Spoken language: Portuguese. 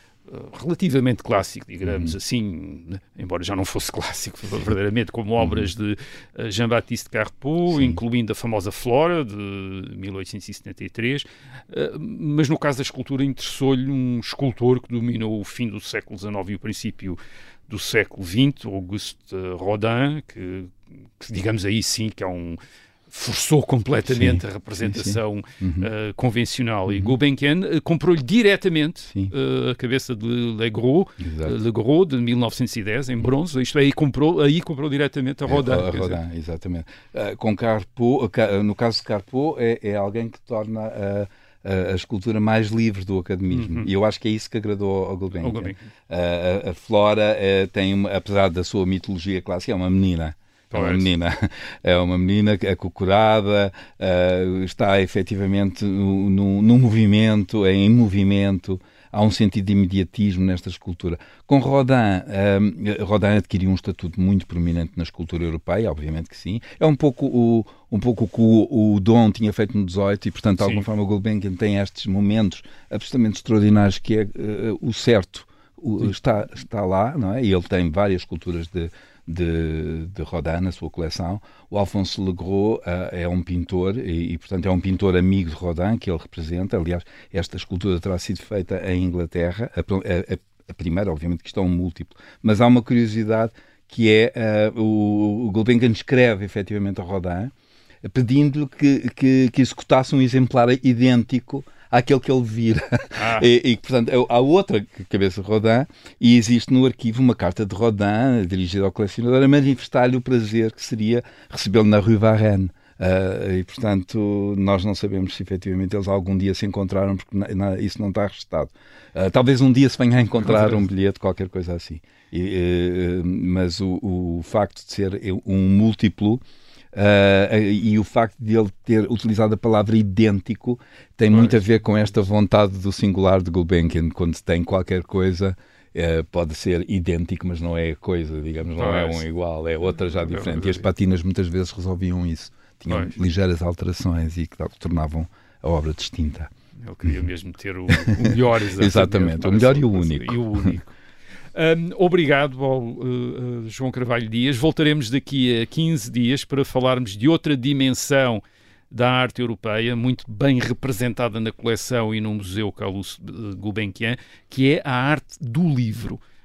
uh, relativamente clássico, digamos uhum. assim, embora já não fosse clássico verdadeiramente, como uhum. obras de uh, Jean-Baptiste Carpeau, Sim. incluindo a famosa Flora, de 1873. Uh, mas no caso da escultura interessou-lhe um escultor que dominou o fim do século XIX e o princípio do século XX, Auguste Rodin, que, que, digamos aí sim que é um forçou completamente sim, a representação sim, sim. Uhum. Uh, convencional. Uhum. E Gulbenkian uh, comprou-lhe diretamente uh, a cabeça de Legros, Legros de 1910, em bronze, isto aí comprou, aí comprou diretamente a Rodin. É, a Rodin, exatamente. com Carpo, no caso de Carpo, é, é alguém que torna a a, escultura mais livre do academismo. Uhum. E eu acho que é isso que agradou ao Gulbenkian. Gulbenkian. A, a, Flora tem, apesar da sua mitologia clássica, é uma menina. É uma menina, é uma menina acocorada, uh, está efetivamente num movimento, é em movimento, há um sentido de imediatismo nesta escultura. Com Rodin, um, Rodin adquiriu um estatuto muito prominente na escultura europeia, obviamente que sim. É um pouco o, um pouco o que o, o Dom tinha feito no 18 e, portanto, de alguma sim. forma, o Gulbenkian tem estes momentos absolutamente extraordinários que é uh, o certo. O, está, está lá, não é? E ele tem várias esculturas de, de, de Rodin na sua coleção. O Alphonse Legros uh, é um pintor e, e, portanto, é um pintor amigo de Rodin que ele representa. Aliás, esta escultura terá sido feita em Inglaterra. A, a, a primeira, obviamente, que está um múltiplo. Mas há uma curiosidade que é uh, o, o Gulbenkian escreve efetivamente a Rodin pedindo-lhe que, que, que executasse um exemplar idêntico àquele que ele vira. Ah. E, e, portanto, há outra cabeça de Rodin e existe no arquivo uma carta de Rodin dirigida ao colecionador a manifestar-lhe o prazer que seria recebê-lo na Rue Varenne. Uh, e portanto nós não sabemos se efetivamente eles algum dia se encontraram porque na, na, isso não está registado uh, talvez um dia se venha a encontrar um bilhete qualquer coisa assim e, uh, mas o, o, facto de ser um múltiplo Uh, e o facto de ele ter utilizado a palavra idêntico tem pois. muito a ver com esta vontade do singular de Gulbenkian, quando tem qualquer coisa. Uh, pode ser idêntico, mas não é coisa, digamos, não é um igual, é outra já diferente. E as patinas muitas vezes resolviam isso, tinham pois. ligeiras alterações e que tornavam a obra distinta. Ele queria mesmo ter o, o melhor, exatamente. exatamente, o melhor e o único. E o único. Um, obrigado ao uh, João Carvalho Dias. Voltaremos daqui a 15 dias para falarmos de outra dimensão da arte europeia, muito bem representada na coleção e no Museu Carlos Gulbenkian, que é a arte do livro.